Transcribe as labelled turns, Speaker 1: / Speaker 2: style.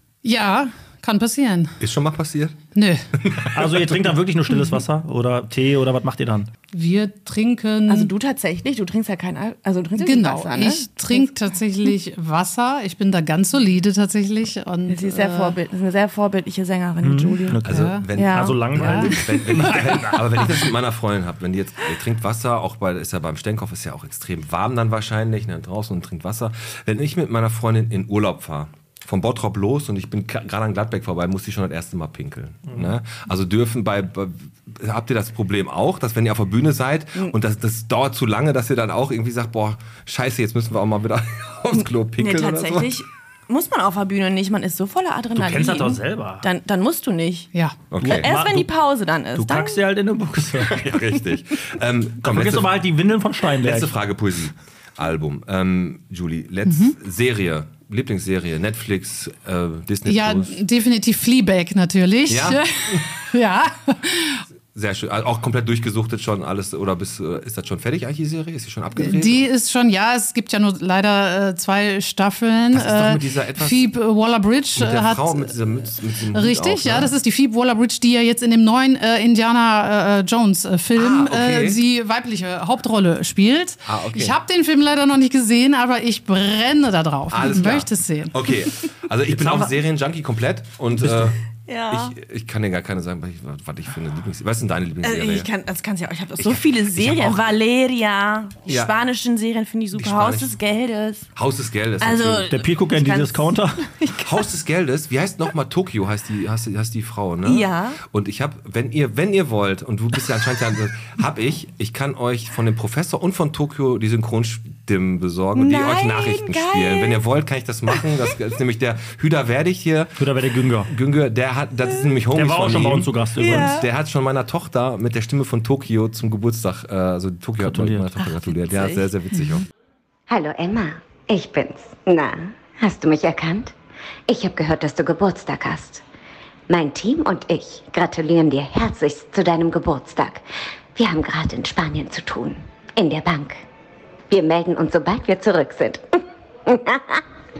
Speaker 1: Ja, kann passieren.
Speaker 2: Ist schon mal passiert?
Speaker 1: Nö.
Speaker 3: Also ihr trinkt dann wirklich nur stilles Wasser oder Tee oder was macht ihr dann?
Speaker 1: Wir trinken.
Speaker 4: Also du tatsächlich, du trinkst ja kein Al also du trinkst ja
Speaker 1: Genau,
Speaker 4: nicht Wasser, ne?
Speaker 1: ich trinke tatsächlich Wasser. Ich bin da ganz solide tatsächlich. Und, äh,
Speaker 4: Sie ist sehr vorbild, ist eine sehr vorbildliche
Speaker 3: Mhm.
Speaker 4: Sängerin, Julie.
Speaker 2: Also, wenn,
Speaker 4: Ja.
Speaker 3: Also langweilig.
Speaker 2: wenn, wenn, wenn, aber wenn ich das mit meiner Freundin habe, wenn die jetzt ihr trinkt Wasser, auch bei, ist ja beim Steinkauf ist ja auch extrem warm dann wahrscheinlich, dann draußen und trinkt Wasser. Wenn ich mit meiner Freundin in Urlaub fahre, vom Bottrop los und ich bin ka- gerade an Gladbeck vorbei, muss ich schon das erste Mal pinkeln. Ne? Also dürfen bei, bei habt ihr das Problem auch, dass wenn ihr auf der Bühne seid
Speaker 4: Mhm.
Speaker 2: und das, das dauert zu lange, dass ihr dann auch irgendwie sagt, boah, scheiße, jetzt müssen wir auch mal wieder aufs Klo
Speaker 4: Nee,
Speaker 2: pinkeln oder so.
Speaker 4: tatsächlich muss man auf der Bühne nicht, man ist so voller Adrenalin.
Speaker 3: kennst das doch selber.
Speaker 4: Dann, dann musst du nicht.
Speaker 1: Ja.
Speaker 2: Okay.
Speaker 4: Erst
Speaker 3: Ma-
Speaker 4: wenn
Speaker 3: du-
Speaker 4: die Pause dann ist.
Speaker 3: Du
Speaker 4: dann
Speaker 3: kackst dir halt in eine Buchse.
Speaker 2: Ja, richtig. Ähm, komm,
Speaker 3: Vergiss
Speaker 2: letzte,
Speaker 3: aber halt die Windeln von Steinberg.
Speaker 2: letzte Frage, Poesie. Album. Ähm, Julie, letzte
Speaker 1: Mhm.
Speaker 2: Serie, Lieblingsserie, Netflix, äh, Disney
Speaker 1: Ja,
Speaker 2: Plus.
Speaker 1: definitiv Fleabag natürlich.
Speaker 2: Ja?
Speaker 1: ja.
Speaker 2: Sehr schön. Also auch komplett durchgesuchtet schon alles. Oder bis, äh, ist das schon fertig eigentlich, die Serie? Ist sie schon abgedreht?
Speaker 1: Die ist schon, ja, es gibt ja nur leider äh, zwei Staffeln.
Speaker 2: Das ist doch
Speaker 1: Äh,
Speaker 2: mit dieser etwas-
Speaker 1: Phoebe Waller-Bridge äh,
Speaker 2: mit der
Speaker 1: hat
Speaker 2: Frau mit dieser Mütze. Mit diesem Hut
Speaker 1: Richtig,
Speaker 2: auf, ne?
Speaker 1: ja, das ist die Phoebe Waller-Bridge, die ja jetzt in dem neuen äh, Indiana äh, Jones-Film
Speaker 2: Ah, okay.
Speaker 1: äh, die weibliche Hauptrolle spielt.
Speaker 2: Ah, okay.
Speaker 1: Ich habe den Film leider noch nicht gesehen, aber ich brenne da drauf.
Speaker 2: Alles
Speaker 1: ich
Speaker 2: klar.
Speaker 1: möchte es sehen.
Speaker 2: Okay, also ich bin
Speaker 3: haben
Speaker 2: auch
Speaker 3: wir-
Speaker 2: Serienjunkie komplett und äh,
Speaker 4: Ja.
Speaker 2: ich, ich kann dir gar keine sagen, was ich, was ich für eine Lieblingsserie. Was ist denn deine
Speaker 4: Also
Speaker 2: Lieblingsserie?
Speaker 4: ich kann, das kannst du ja auch. Ich habe so viele
Speaker 2: ich hab
Speaker 4: Serien.
Speaker 2: auch-
Speaker 4: Valeria, die
Speaker 2: Ja.
Speaker 4: spanischen Serien finde ich super. Haus
Speaker 2: spanischen.
Speaker 4: des Geldes.
Speaker 2: Haus des Geldes.
Speaker 4: Also-
Speaker 2: natürlich.
Speaker 3: Der Pier guckt ja in die
Speaker 4: Ich kann's-
Speaker 3: Discounter.
Speaker 2: Haus des Geldes, wie heißt nochmal Tokio, heißt die, heißt, die- heißt die Frau, ne?
Speaker 4: Ja.
Speaker 2: Und ich habe, wenn ihr, wenn ihr wollt, und du bist ja anscheinend, ja- hab ich, ich kann euch von dem Professor und von Tokio die Synchronstimmen besorgen und die
Speaker 4: Nein,
Speaker 2: euch Nachrichten
Speaker 4: geil.
Speaker 2: spielen. Wenn ihr wollt, kann ich das machen. Das ist nämlich der Hüder Werdig hier.
Speaker 3: Oder wäre der Günger.
Speaker 2: Günger, der hat, das ist nämlich Homies
Speaker 3: Der war auch
Speaker 2: von
Speaker 3: schon bei
Speaker 2: ihm.
Speaker 3: uns zu Gast übrigens.
Speaker 2: Der hat schon meiner Tochter mit der Stimme von Tokio zum Geburtstag, äh, also Tokio hat
Speaker 3: Gratuliert.
Speaker 2: meiner Tochter gratuliert. Ja,
Speaker 4: witzig.
Speaker 2: sehr, sehr witzig auch.
Speaker 5: Hallo Emma, ich bin's. Na, hast du mich erkannt? Ich habe gehört, dass du Geburtstag hast. Mein Team und ich gratulieren dir herzlichst zu deinem Geburtstag. Wir haben gerade in Spanien zu tun, in der Bank. Wir melden uns, sobald wir zurück sind.